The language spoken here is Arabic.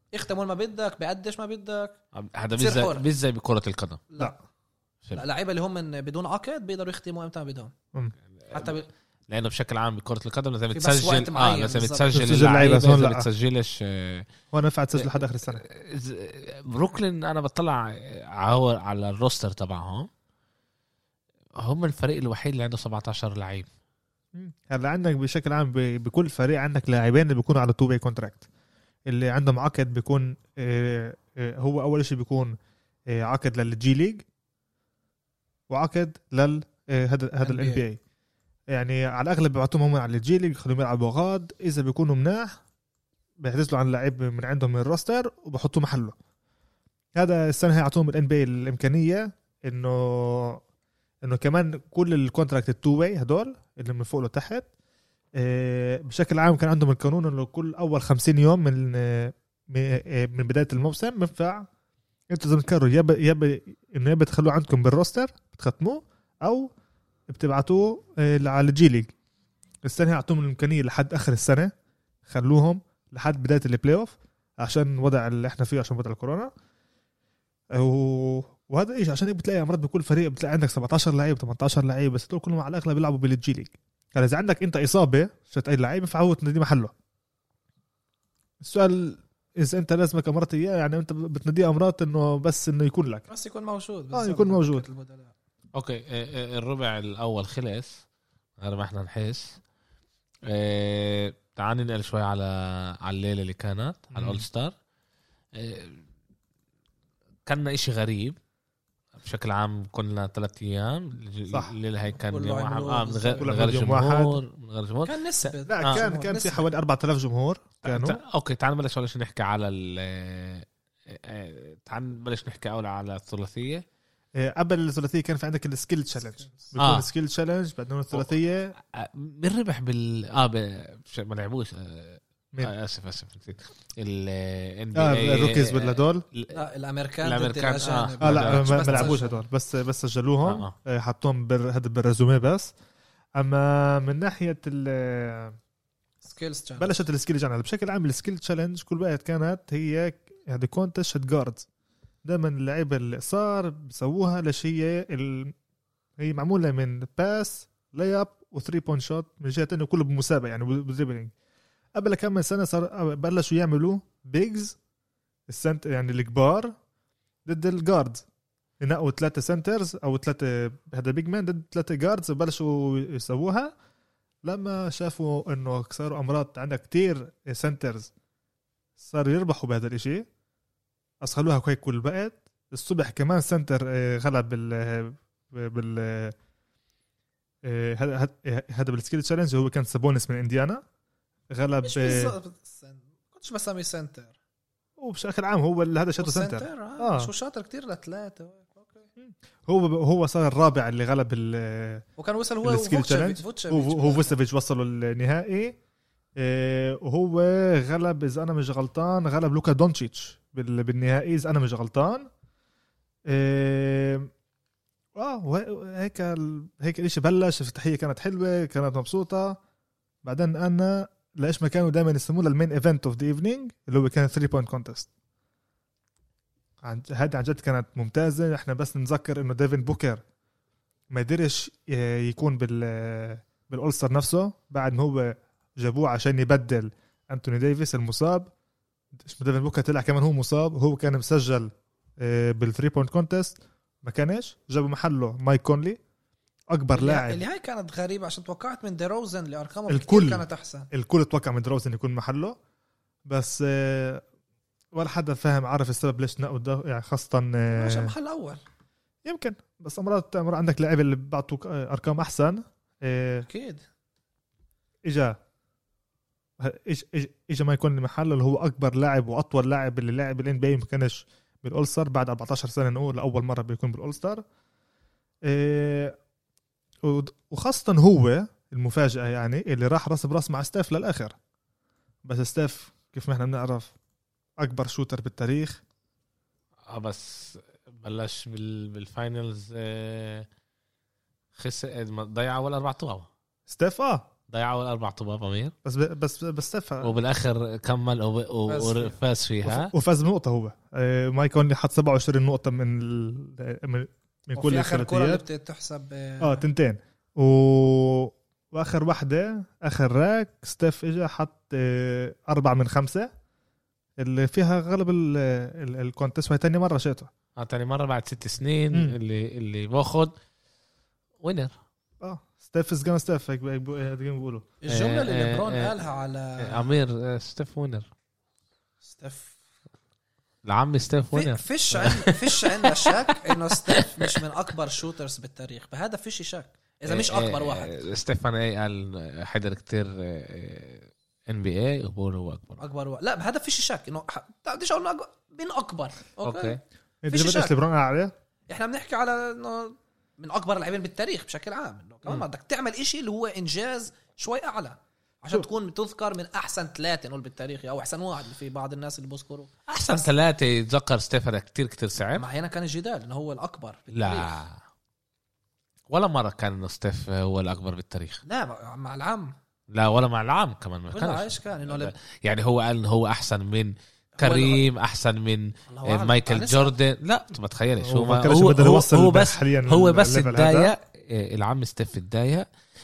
اختم وين ما بدك بقدش ما بدك هذا مش بصير زي حر. مش زي بكرة القدم لا. لا فهمت. لا لعيبه اللي هم من بدون عقد بيقدروا يختموا امتى ما بدهم مم. حتى ب... لانه بشكل عام بكرة القدم لازم في بس وقت تسجل اه معين لازم بالظبط. تسجل تسجل اللعيبة لعيبة، هون اذا لا. بتسجلش آه، وانا ينفع تسجل لحد اخر السنه ز- بروكلين انا بطلع عور على الروستر تبعهم هم الفريق الوحيد اللي عنده 17 لعيب هلا عندك بشكل عام ب- بكل فريق عندك لاعبين اللي بيكونوا على تو باي كونتراكت اللي عندهم عقد بيكون آه، آه، هو اول شيء بيكون آه، عقد للجي ليج وعقد لل آه، هذا هذا الان بي اي يعني على الاغلب بيعطوهم هم على الجي ليج خليهم يلعبوا غاد اذا بيكونوا مناح بيعتزلوا عن لعيب من عندهم من الروستر وبحطوه محله هذا السنه هيعطوهم الان بي الامكانيه انه انه كمان كل الكونتراكت التو واي هدول اللي من فوق لتحت آه، بشكل عام كان عندهم القانون انه كل اول 50 يوم من آه، م- آه، من بدايه الموسم بينفع انتوا لازم تقرروا يا ب- يا ب- انه يا بتخلوه عندكم بالروستر بتختموه او بتبعتوه آه، على الجي ليج السنه اعطوهم الامكانيه لحد اخر السنه خلوهم لحد بدايه البلاي اوف عشان وضع اللي احنا فيه عشان وضع الكورونا و- وهذا ايش عشان هيك بتلاقي مرات بكل فريق بتلاقي عندك 17 لعيب 18 لعيب بس هدول كلهم على الاغلب بيلعبوا بالجي ليج هلا اذا عندك انت اصابه شت اي لعيب فعوض تنادي محله السؤال اذا انت لازمك امرات اياه يعني انت بتناديه امرات انه بس انه يكون لك بس يكون موجود آه، بالظبط. يكون موجود. البدلاء. اوكي آه، آه، الربع الاول خلص غير ما احنا نحس آه، تعال ننقل شوي على على الليله اللي كانت على مم. الاول ستار كنا إشي غريب بشكل عام كنا ثلاث ايام الج- صح. الليله هي كان كله يوم واحد عملوه آه، من غير بالظبط. من كله غير عملوا يوم واحد. جمهور من غير جمهور كان نسبة لا آه، كان كان في نسبة. حوالي 4000 جمهور كانوا تع- اوكي تعال نبلش اول شيء نحكي على ال آه، آه، تعال نبلش نحكي اول على الثلاثيه آه، قبل الثلاثيه كان في عندك السكيل تشالنج بيكون آه. السكيل تشالنج بعدين الثلاثيه آه، مين ربح بال اه ب... مش- ما لعبوش آه، مين؟ آه، اسف اسف نسيت ال ان اه إيه، الروكيز آه، ولا دول لا الامريكان ضد الامريكان الاجانب اه لا لا، ما- مش بس ما لعبوش سجل. هدول بس بس سجلوهم آه. آه، حطوهم بال- هذا بالريزومي بس اما من ناحيه ال سكيلز challenge. بلشت السكيل تشالنج بشكل عام السكيل تشالنج كل وقت كانت هي هذه كونتست جاردز دائما اللعيبه اللي صار بسووها ليش هي ال... هي معموله من باس لي اب وثري بوينت شوت من جهه انه كله بمسابقه يعني بدريبلينج قبل كم من سنه صار بلشوا يعملوا بيجز السنت يعني الكبار ضد الجاردز ينقوا ثلاثة سنترز او ثلاثة هذا بيج مان ضد ثلاثة جاردز بلشوا يسووها لما شافوا انه صاروا امراض عندنا كتير سنترز صاروا يربحوا بهذا الاشي اسخلوها هيك كل وقت الصبح كمان سنتر آه، غلب بال بال آه، هذا هذا- هذا بالسكيل تشالنج هو كان سابونس من انديانا غلب مش آه، بالظبط كنتش بسمي سنتر وبشكل عام هو اللي هذا شاتو سنتر اه آه. شو شاطر كتير لثلاثة اوكي هو هو صار الرابع اللي غلب ال وكان وصل هو السكيل challenge. هو هو فوسيفيتش وصلوا النهائي إيه، وهو غلب اذا انا مش غلطان غلب لوكا دونتشيتش بال- بالنهائي اذا انا مش غلطان إيه، اه وه- هيك ال- هيك الاشي بلش الافتتاحيه كانت حلوه كانت مبسوطه بعدين انا لايش ما كانوا دائما يسموه المين ايفنت اوف ذا ايفنينج اللي هو كان 3 بوينت كونتست عن هذه عن جد كانت ممتازه احنا بس نتذكر انه ديفن بوكر ما قدرش آه، يكون بال بالأولستر نفسه بعد ما هو جابوه عشان يبدل انتوني ديفيس المصاب اسمه ديفن بوكر طلع كمان هو مصاب هو كان مسجل آه، بالثري بوينت كونتست ما كانش جابوا محله مايك كونلي اكبر لاعب اللي هاي كانت غريبة عشان توقعت من ديروزن اللي ارقامه الكل. آه. الكل كانت احسن الكل اتوقع من دروز انه يكون محله بس آه، ولا حدا فاهم عارف السبب ليش نقوا ده يعني خاصة آه، ماشي محل اول يمكن بس مرات مرات عندك لعيبة اللي بيعطوك آه، أرقام أحسن آه، اكيد إجا إج- إج- إجا ما يكون محله اللي هو أكبر لاعب وأطول لاعب اللي لاعب الان بي ما كانش بالأولستر بعد 14 سنة نقول لأول مرة بيكون بالأولستر آه، ود- وخاصة هو المفاجأة يعني اللي راح راس براس مع ستاف للآخر بس ستاف كيف ما احنا بنعرف أكبر شوتر بالتاريخ اه بس بلش بال... بالفاينلز آه، خسر ما- ضيع اول اربع طوب ستاف اه ضيع اول اربع طوب امير بس بس بس ستاف آه، وبالاخر كمل وب... و... فاز فيها. وفاز فيها وفاز بنقطة هو آه، مايك كونلي حط 27 نقطة من ال... من من كل وفي اخر كرة اللي الثلاثيات بتحسب آه. اه تنتين و... واخر واحدة اخر راك ستيف اجا حط آه، أربعة من خمسة اللي فيها غلب ال... ال... الكونتست وهي تاني مرة شاته اه تاني مره بعد ست سنين مم. اللي اللي باخذ وينر اه ستيف از جون ستيف هيك هيك بقو- هيك بيقولوا الجملة آه، اللي ليبرون آه، قالها على امير آه، ستيف وينر ستيف العم ستيف في- وينر فيش عن فيش عندنا شك انه ستيف مش من اكبر شوترز بالتاريخ بهذا فيش شك اذا آه، مش اكبر واحد ستيفان اي قال حضر كتير آه، ان بي اي وبقول هو اكبر اكبر واحد لا بهذا فيش شك انه ح- بديش اقول إنه أكبر- من اكبر اوكي اوكي انت فيش بدك شك. ليبرون عليه احنا بنحكي على انه من اكبر اللاعبين بالتاريخ بشكل عام انه كمان مم. بدك تعمل إشي اللي هو انجاز شوي اعلى عشان شوف. تكون تذكر من احسن ثلاثه نقول بالتاريخ او احسن واحد في بعض الناس اللي بذكروا احسن ثلاثه يتذكر ستيفن كتير كتير صعب ما هنا كان الجدال انه هو الاكبر بالتاريخ. لا ولا مره كان ستيف هو الاكبر بالتاريخ لا مع- مع العام لا ولا مع العام كمان ما والله كانش ايش كان انه ل- يعني هو قال إنه هو احسن من كريم احسن من الله أعلم. إيه، مايكل أنا جوردن لا يعني ما تخيلش هو ما يعني ما كانش هو, بقدر هو, يوصل هو بس حاليا هو بس لل level هذا. اتضايق آه، العم ستيف اتضايق